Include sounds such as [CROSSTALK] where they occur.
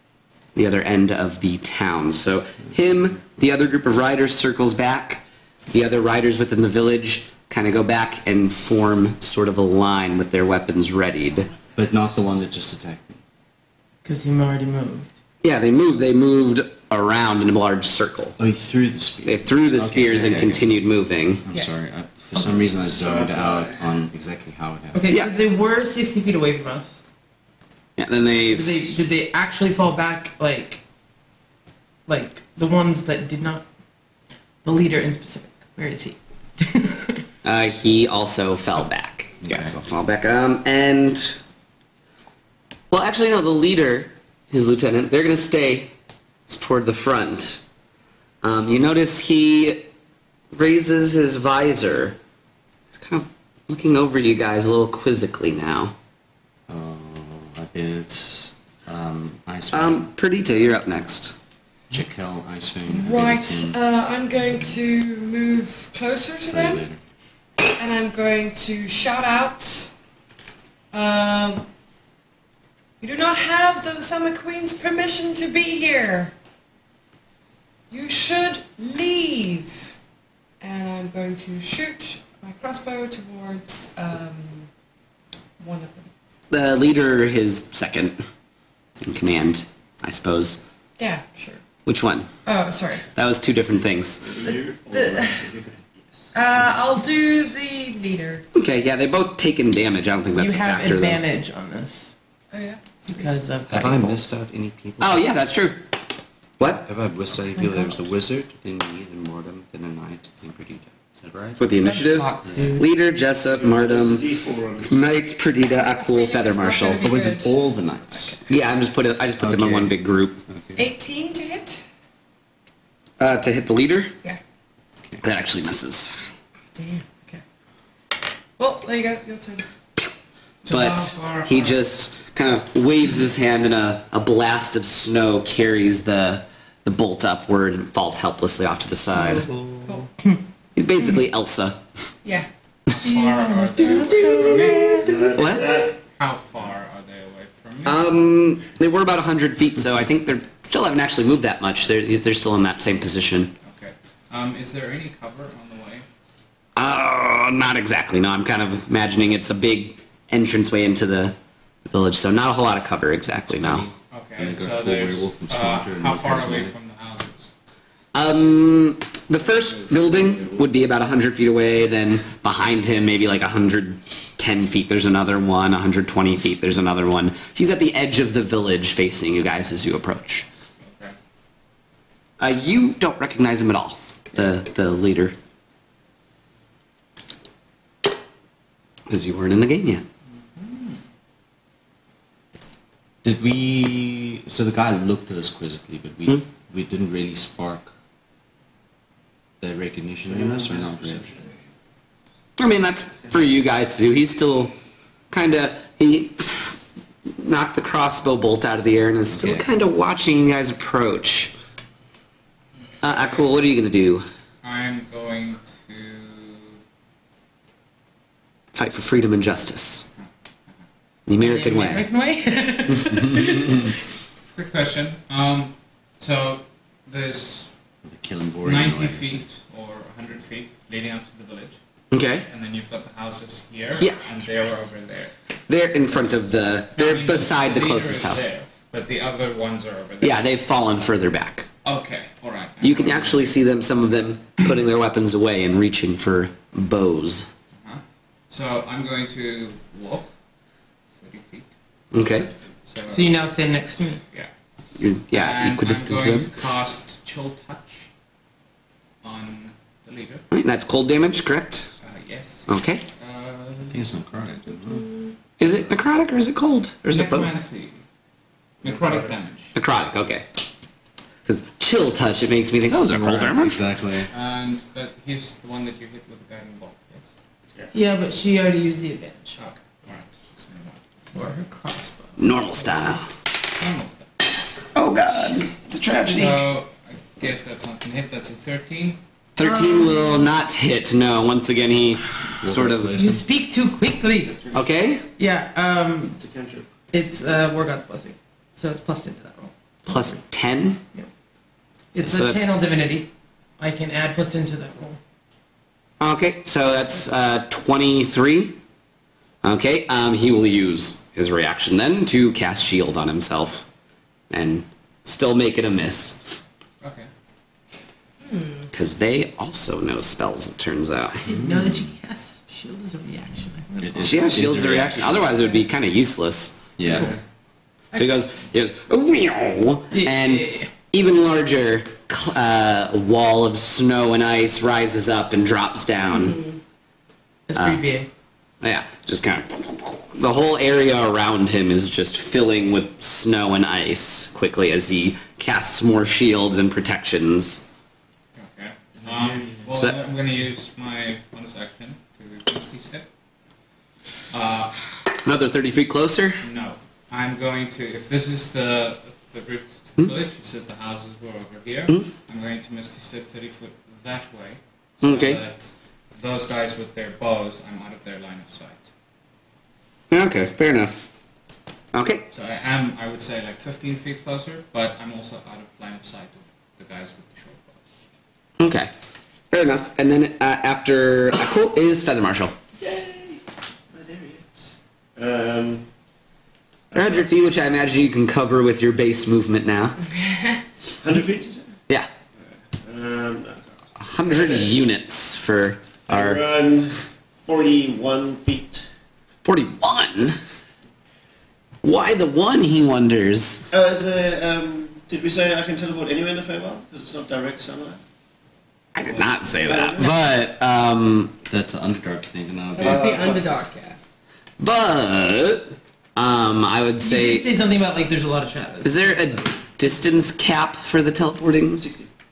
the other end of the town. So him, the other group of riders circles back. The other riders within the village kind of go back and form sort of a line with their weapons readied. But not the one that just attacked me. Because he already moved. Yeah, they moved. They moved around in a large circle. Oh, you threw the They spear. threw the Okay, spears yeah, and yeah, yeah. continued moving. I'm Yeah. sorry. I, for some reason, I zoned out on exactly how it happened. Okay, Yeah. so they were sixty feet away from us. Yeah, then they Did they, did they actually fall back like, like the ones that did not? The leader in specific. Where is he? [LAUGHS] Uh, he also fell back. Yes. So fall back. Um, and well, actually, no. The leader, his lieutenant, they're gonna stay toward the front. Um, you notice he raises his visor. He's kind of looking over you guys a little quizzically now. Oh, I bet. Um, Ice Um, Fang. Perdita, you're up next. Jekyll, Ice Fang. Right, uh, I'm going to move closer to them. later. and I'm going to shout out. Um, you do not have the Summer Queen's permission to be here. You should leave. And I'm going to shoot my crossbow towards um, one of them. The leader, his second in command, I suppose. Yeah, sure. Which one? Oh, sorry. That was two different things. You Uh, I'll do the leader. Okay, yeah, they both taken damage. I don't think that's you a have factor. though. advantage on this Oh yeah. because of Have I missed out any people? Oh yeah, that's true. What? If I had wizard, I feel there was a wizard, then me, then Mortem, then a knight, then Perdita. Is that right? For the initiative? Fuck, dude. Leader, Jessup, It's a Mardum, D4 on Knights, Perdita, Akul, Feather Marshal. Or was it all the knights? Yeah, I'm just put it, I just put them in Okay. one big group. 18 to hit? Uh, to hit the leader? Yeah. That actually misses. Damn. Okay. Well, there you go. Your turn. But he just kind of waves his hand and a, a blast of snow carries the the bolt upward and falls helplessly off to the side. Cool. [LAUGHS] He's basically Elsa. Yeah. far are they? What? How far are they away from me? Um, they were about 100 feet, so I think they're still haven't actually moved that much. They're, they're still in that same position. okay. Um, is there any cover on the way? Uh, not exactly. No, I'm kind of imagining it's a big entranceway into the village, so not a whole lot of cover exactly now. Okay, Yeah, go so full werewolf there's and uh, slaughter and how far everything. away from the houses? Um, the first building would be about 100 feet away, then behind him, maybe like 110 feet, there's another one, 120 feet, there's another one. He's at the edge of the village facing you guys as you approach. Okay. Uh, you don't recognize him at all, the, the leader. Because you weren't in the game yet. Did we? So the guy looked at us quizzically, but we we didn't really spark the recognition in us, or not really. I mean, that's for you guys to do. He's still kind of he knocked the crossbow bolt out of the air and is still Okay. kind of watching you guys approach. Uh, Akul, what are you gonna do? I'm going to. Fight for freedom and justice, the American way. American way? Quick question. Um, so there's The killing boring. 90 feet or 100 feet leading up to the village, Okay, and then you've got the houses here, Yeah. and they were over there. they're in front of the. I They're mean, beside the leader closest is house. there, but the other ones are over there. Yeah, they've fallen further back. Okay. All right. You can actually see them. Some of them putting their weapons away and reaching for bows. So I'm going to walk 30 feet. Okay, So, [LAUGHS] so you now stand next to me. yeah. You're, yeah, and equidistant I'm to going them. to cast Chill Touch on the leader. Right, that's cold damage, correct? Uh, yes. Okay. Uh, I think it's not correct. isn't Is it necrotic or is it cold? Or is it both? necromancy. Necrotic damage. Necrotic, okay. Because chill touch, it makes me think, oh, is it it? cold damage? Uh, Exactly. And that he's the one that you hit with the guiding bolt, yes? Yeah, but she already used the advantage Okay. Alright. So, for her crossbow. Normal style. almost done. Oh, God. It's a tragedy. So I guess that's not going to hit. That's a 13. 13 will not hit. No, once again, he sort of. You speak too quickly. Okay? Yeah, um, It's a cantrip. it's uh, War God's blessing. So it's plus 10 to that roll. Plus 10? It's So a that's- channel divinity. I can add plus 10 to that roll. Okay, so that's uh, 23. Okay, um, he will use his reaction then to cast shield on himself and still make it a miss. Okay. Because they also know spells, it turns out. [LAUGHS] Didn't know that you cast shield as a reaction. I think It that's is- She has it's shields a reaction. Otherwise, it would be kind of useless. Yeah. So he goes, he goes, "Oh, meow," and even larger cl- uh, wall of snow and ice rises up and drops down. That's pretty big. Yeah, just kind of. The whole area around him is just filling with snow and ice quickly as he casts more shields and protections. Okay. Um, well, So- I'm going to use my bonus action to Misty Step. Uh, Another 30 feet closer. no. I'm going to, if this is the the route to Hmm? the village, you said the houses were over here, I'm going to Misty Step 30 foot that way. So Okay. that those guys with their bows, I'm out of their line of sight. Okay, fair enough. Okay, So I am, I would say, like 15 feet closer, but I'm also out of line of sight of the guys with the short bows. Okay. Fair enough. And then uh, after Akul is Feather Marshal. Oh, there he is. Um, They're 100 feet, which I imagine you can cover with your base movement now. 100 feet, is it? Yeah. Um, no. 100 units for I our run 41 feet. 41. Why the one, he wonders. Oh, as a um, Did we say I can teleport anywhere in the Feywild? Because it's not direct sunlight. I did not say that. But, um, That's the Underdark thing, and I'll be. It's the Underdark, yeah. but, um, I would You say, did say something about like there's a lot of shadows. is there a distance cap for the teleporting? 60.